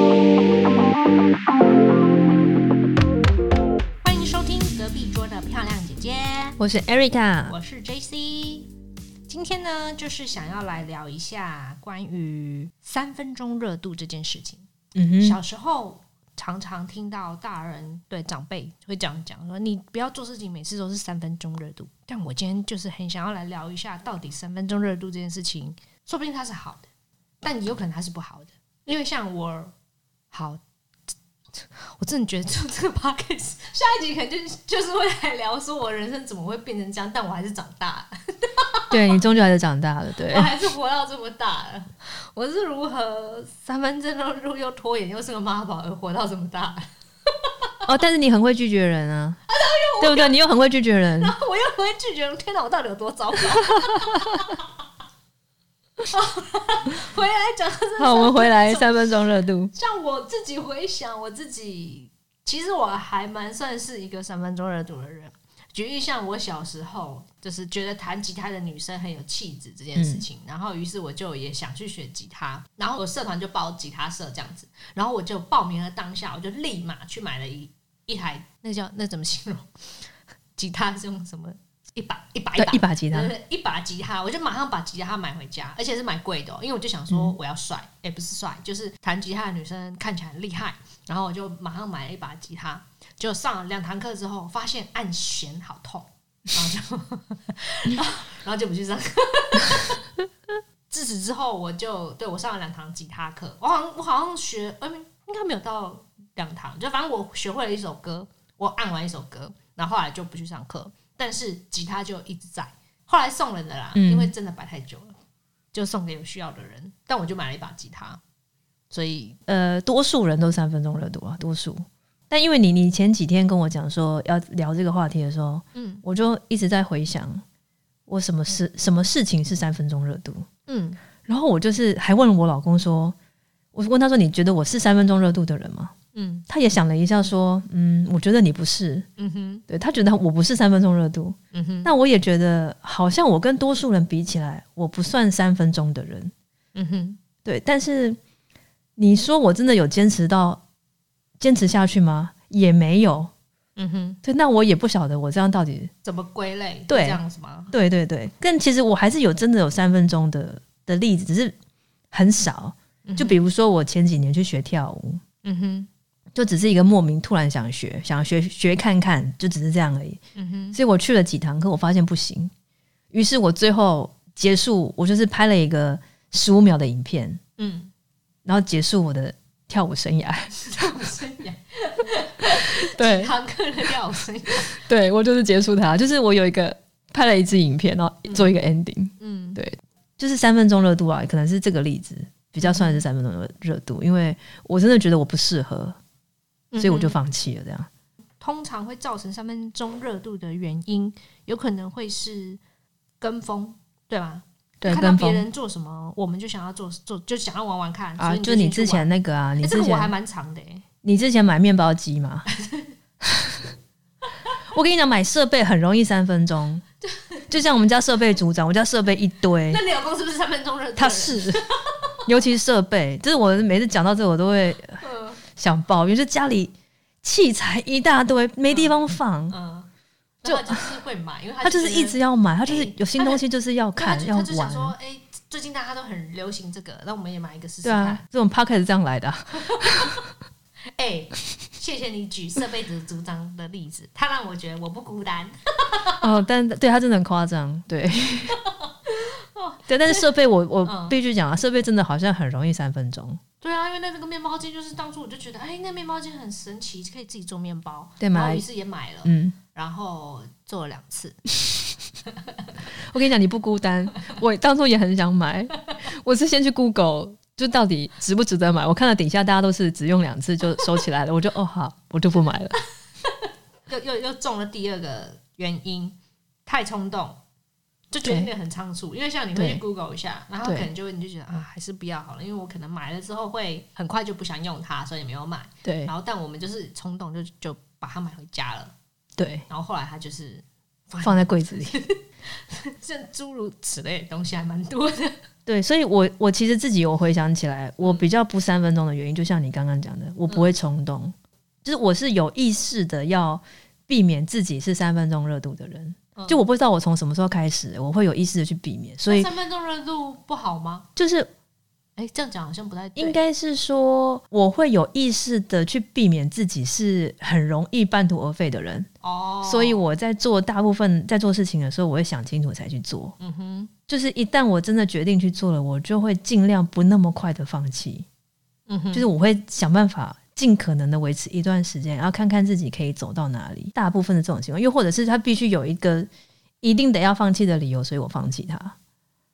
欢迎收听隔壁桌的漂亮姐姐， 我是 Erica，我是 J C。今天呢，就是想要来聊一下关于三分钟热度这件事情。嗯哼，小时候常常听到大人对长辈会这样讲说：“你不要做事情，每次都是三分钟热度。”但我今天就是很想要来聊一下，到底三分钟热度这件事情，说不定它是好的，但也有可能它是不好的。因为像我，好，我真的觉得做这个 podcast 下一集可能就就是会来聊说我人生怎么会变成这样，但我还是长大了。对你终究还是长大了，对我，还是活到这么大了，我是如何三分钟热度又拖延又是个妈宝而活到这么大了？哦，但是你很会拒绝人 啊，对不对？你又很会拒绝 人，我又不会拒绝，天哪，我到底有多糟糕？ 哦回来讲，好，我们回来三分钟热度，像我自己回想，我自己其实我还蛮算是一个三分钟热度的人。举例像我小时候，就是觉得弹吉他的女生很有气质这件事情，然后于是我就也想去学吉他，然后我社团就报吉他社这样子，然后我就报名了当下，我就立马去买了一一台，那叫那怎么形容？ 吉他是用什么？一把一把一哎对把，一把吉他对，对一把吉他，我就马上把吉他买回家，而且是买贵的哦、因为我就想说嗯我要帅，也、不是帅，就是弹吉他的女生看起来很厉害，然后我就马上买了一把吉他，就上了两堂课之后，发现按弦好痛，然后就 然后然后就不去上课。自此之后，我就对我上了两堂吉他课，我好像我好像学，呃，应该没有到两堂，就反正我学会了一首歌，我按完一首歌，然后后来就不去上课，但是吉他就一直在。后来送人的啦，嗯因为真的摆太久了，就送给有需要的人。但我就买了一把吉他，所以呃，多数人都三分钟热度啊，多数。但因为你，你前几天跟我讲说要聊这个话题的时候，嗯我就一直在回想我什么事、什么事情是三分钟热度。嗯，然后我就是还问我老公说，我问他说你觉得我是三分钟热度的人吗？嗯他也想了一下说，嗯，我觉得你不是，嗯哼，对他觉得我不是三分钟热度。嗯哼，那我也觉得好像我跟多数人比起来，我不算三分钟的人。嗯哼，对，但是你说我真的有坚持到坚持下去吗？也没有。嗯哼，对，那我也不晓得我这样到底怎么归类？对这样子吗？对对对。但其实我还是有真的有三分钟的的例子，只是很少。就比如说我前几年去学跳舞，嗯哼，就只是一个莫名突然想学，想学学看看，就只是这样而已。嗯哼，所以我去了几堂课，我发现不行，于是我最后结束，我就是拍了一个十五秒的影片，嗯， 然后结束我的跳舞生涯。跳舞生涯，对，堂客的跳舞生涯， 对我就是结束它，就是我有一个拍了一支影片，然后做一个 ending，、嗯就是三分钟热度啊，可能是这个例子比较算是三分钟的热度，因为我真的觉得我不适合，所以我嗯就放弃了。这样，通常会造成三分钟热度的原因，有可能会是跟风，对吧？对，看到跟别风人做什么，我们就想要做做，就想要玩玩看啊，所以就先你去之前玩那个啊，你哎这之个前、我还蛮长的、欸，你之前买面包机吗？ 我跟你讲，买设备很容易三分钟，就像我们家设备组长，我家设备一堆那，你老公是不是三分钟热度？他，是，尤其是设备，就是我每次讲到这，我都会嗯想抱怨，就家里器材一大堆，没地方放，嗯， 就就就是会买，因为他就是一直要买，他就是哎有新东西就是要看，看对他要就他就想说，玩，哎、最近大家都很流行这个，那我们也买一个试试对看。啊，这种 p o c k e t 是这样 来的啊、哎、谢谢你举设备组组长的例子，他让我觉得我不孤单。哦，但对他真的很夸张， 对。对，但是设备我我嗯必须讲啊，设备真的好像很容易三分钟，对啊，因为那那个面包机就是当初我就觉得，哎、那面包机很神奇，可以自己做面包，对然买后来于是也买了，嗯，然后做了两次。我跟你讲，你不孤单。我当初也很想 买，我是先去 Google，就到底值不值得买。我看到底下大家都是只用两次就收起来了，我就哦好，我就不买了。又又又中了第二个原因，太冲动，就决定很仓促。因为像你会对去 Google 一下，然后对可能就你就觉得啊，还是不要好了，因为我可能买了之后会很快就不想用它，所以没有买。对然后但我们就是冲动就就把它买回家了，对，然后后来他就是 放在柜子里。这诸如此类的东西还蛮多的。 对，所以我我其实自己我回想起来，我比较不三分钟的原因，就像你刚刚讲的，我不会冲动，就是我是有意识的要避免自己是三分钟热度的人。嗯就我不知道我从什么时候开始，我会有意识的去避免，所以那三分钟热度不好吗？就是哎、这样讲好像不太对应该是说，我会有意识的去避免自己是很容易半途而废的人，哦。所以我在做大部分在做事情的时候，我会想清楚才去做。嗯哼，就是一旦我真的决定去做了，我就会尽量不那么快的放弃，嗯哼，就是我会想办法尽可能的维持一段时间，然后看看自己可以走到哪里。大部分的这种情况，又或者是他必须有一个一定得要放弃的理由，所以我放弃它。